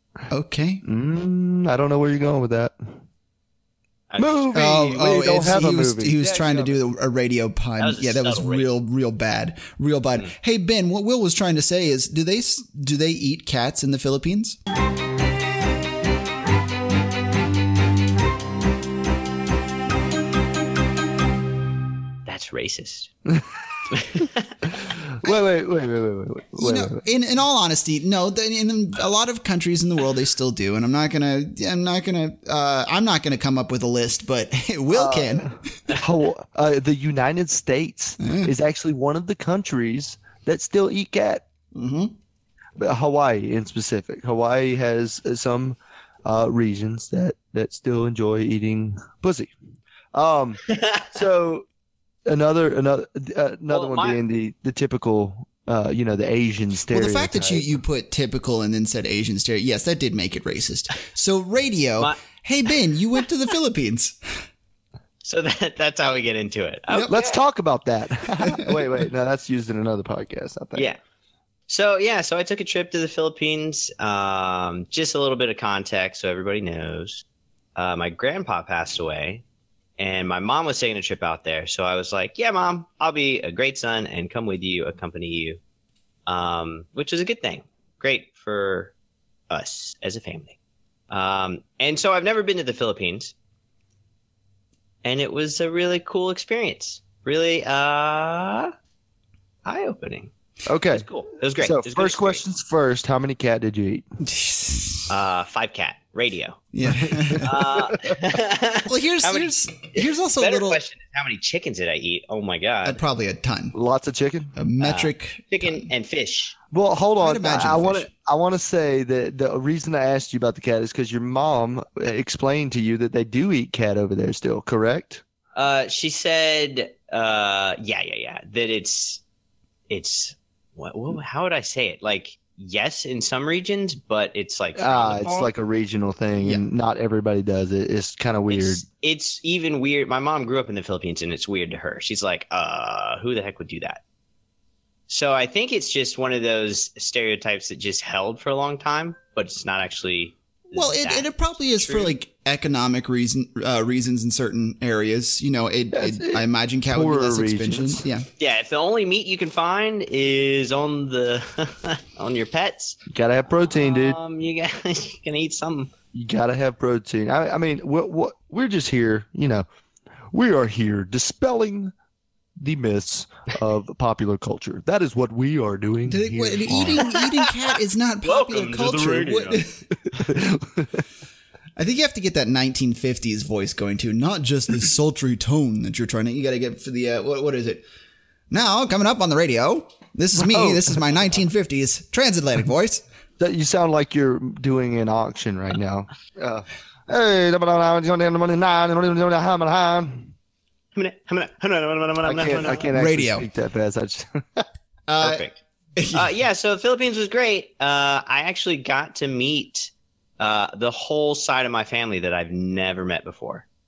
Okay. Mm, I don't know where you're going with that. I- Movie. Oh, oh, we don't it's- have he a was, movie. He was Next trying to up. do a radio pun. That was a Hmm. yeah, that was subtle rate. real, real bad, real bad. Hey Ben, what Will was trying to say is, do they s- do they eat cats in the Philippines? That's racist. Wait, wait, wait, wait, wait, wait, wait. You wait, know, wait, wait. in, in all honesty, no. th- In a lot of countries in the world, they still do, and I'm not gonna, I'm not gonna, uh, I'm not gonna come up with a list, but Will can. Uh, Haw- uh, the United States is actually one of the countries that still eat cat. hmm But Hawaii, in specific, Hawaii has uh, some uh, regions that that still enjoy eating pussy. Um, so another another uh, another Well, one my- being the the typical, uh, you know, the Asian Well, stereotype. the fact that you you put typical and then said Asian stereo, yes, that did make it racist. So radio. My- hey Ben, you went to the Philippines. So that that's how we get into it. Let's talk about that. wait, wait, no, that's used in another podcast. I think. Yeah. So yeah, so I took a trip to the Philippines. Um, just a little bit of context, so everybody knows. Uh, my grandpa passed away, and my mom was taking a trip out there. So I was like, "Yeah, mom, I'll be a great son and come with you, accompany you." um, which is a good thing. Great for us as a family. Um, and so I've never been to the Philippines, and it was a really cool experience. Really uh, eye opening. It Okay. was cool. It was great. So It was a good experience. first questions first. How many cat did you eat? Uh, five cat radio. yeah. Uh, well, here's How many- here's here's also a better little question is how many chickens did I eat? Oh my uh, god, probably a ton, Lots of chicken. a metric. chicken and fish. Well, hold I'd on. imagine I want to. fish. I want to say that the reason I asked you about the cat is because your mom explained to you that they do eat cat over there still. Correct? Uh, she said, uh, yeah, yeah, yeah. That it's, it's what? what how would I say it? Like yes, in some regions, but it's like Ah, it's frowned like a regional thing, Yeah. and not everybody does it. It's kind of upon. weird. It's, it's even weird. My mom grew up in the Philippines, and it's weird to her. She's like, uh, who the heck would do that? So I think it's just one of those stereotypes that just held for a long time, but it's not actually. Well, it, that. it, it probably is for true. like economic reason uh, reasons in certain areas. You know, it, That's it, it. I imagine cat would be Poorer less regions. expensive. Yeah, Yeah, if the only meat you can find is on the on your pets, You gotta have protein, dude. Um, you got you can eat something. You gotta have protein. I, I mean, what, what, we're just here, you know, we are here dispelling the myths of popular culture. That is what we are doing. Did it- here what- eating on- eating cat is not popular Welcome to the culture. radio. What- I think you have to get that 1950s voice going too, not just the sultry tone that you're trying to. You got to get for the uh, what, what is it? Now coming up on the radio, this is me. Oh. This is my 1950s transatlantic voice. That you sound like you're doing an auction right now. Uh, hey, I can't, I can't actually Radio. speak that fast. I just, Uh, Perfect. Uh, yeah, so the Philippines was great. Uh, I actually got to meet uh, the whole side of my family that I've never met before,